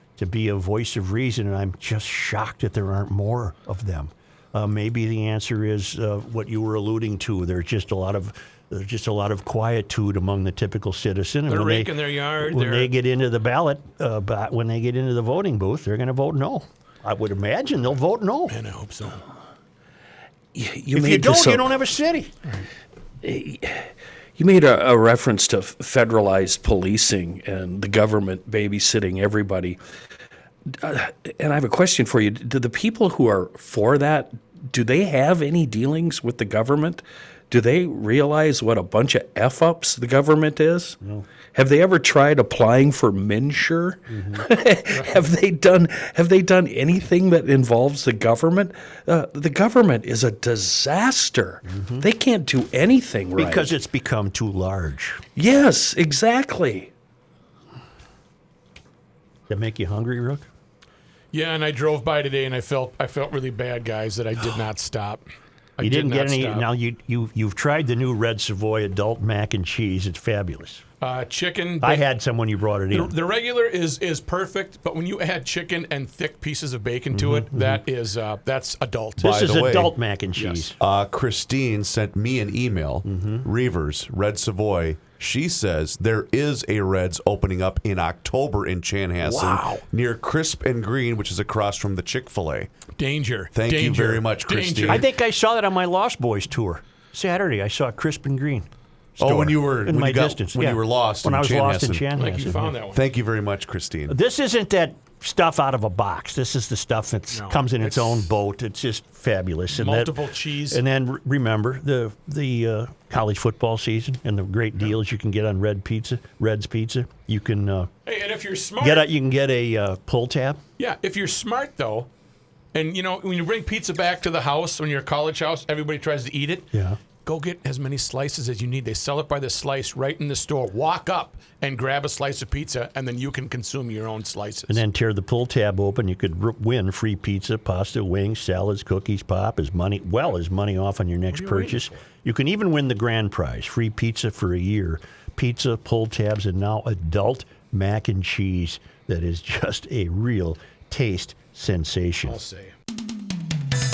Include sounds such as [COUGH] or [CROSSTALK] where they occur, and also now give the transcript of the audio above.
to be a voice of reason. And I'm just shocked that there aren't more of them. Uh, maybe the answer is uh, what you were alluding to. There's just a lot of there's just a lot of quietude among the typical citizen. And They're when they- raking their yard, When they're- they get into the ballot, uh, but when they get into the voting booth, they're going to vote no. I would imagine they'll vote no. And I hope so. You, if made you don't, this you up. don't have a city. You made a, a reference to f- federalized policing and the government babysitting everybody. Uh, and I have a question for you. Do the people who are for that, do they have any dealings with the government? Do they realize what a bunch of F ups the government is? Have they ever tried applying for mensure? [LAUGHS] have they done have they done anything that involves the government? Uh, the government is a disaster. They can't do anything right. Because it's become too large. Yes, exactly. That make you hungry, Rook? Yeah, and I drove by today and I felt I felt really bad, guys, that I did not stop. I You did didn't not get any. stop. Now you you you've tried the new Red Savoy adult mac and cheese. It's fabulous. uh, chicken. I had someone you brought it The, in. the regular is is perfect, but when you add chicken and thick pieces of bacon to it, that is uh, that's adult. But- this by is the way- adult mac and cheese. Uh, Christine sent me an email. Reavers, Red Savoy. She says there is a Reds opening up in October in Chanhassen Wow. near Crisp and Green, which is across from the Chick fil A. Danger. Thank you Danger. very much, Danger. Christine. I think I saw that on my Lost Boys tour Saturday. I saw Crispin Green. Oh, when store you were- in when my you got- distance, when you yeah. were lost When in I was lost in Chanhassen. Chanhassen. Like you found yeah. that one. Thank you very much, Christine. This isn't that stuff out of a box. This is the stuff that No, comes in its, it's- own boat. It's just fabulous. And Multiple that, cheese. And then re- remember the the uh, college football season and the great deals you can get on Red Pizza, Red's Pizza. You can uh, Hey, and if you're smart, get a you can get a uh, pull tab. yeah, if you're smart though, and you know when you bring pizza back to the house when you're a college house, everybody tries to eat it. Yeah. Go get as many slices as you need. They sell it by the slice right in the store. Walk up and grab a slice of pizza, and then you can consume your own slices. And then tear the pull tab open. You could r- win free pizza, pasta, wings, salads, cookies, pop, as money well as money off on your next purchase. You can even win the grand prize: free pizza for a year, pizza, pull tabs, and now adult mac and cheese. That is just a real taste sensation. I'll say.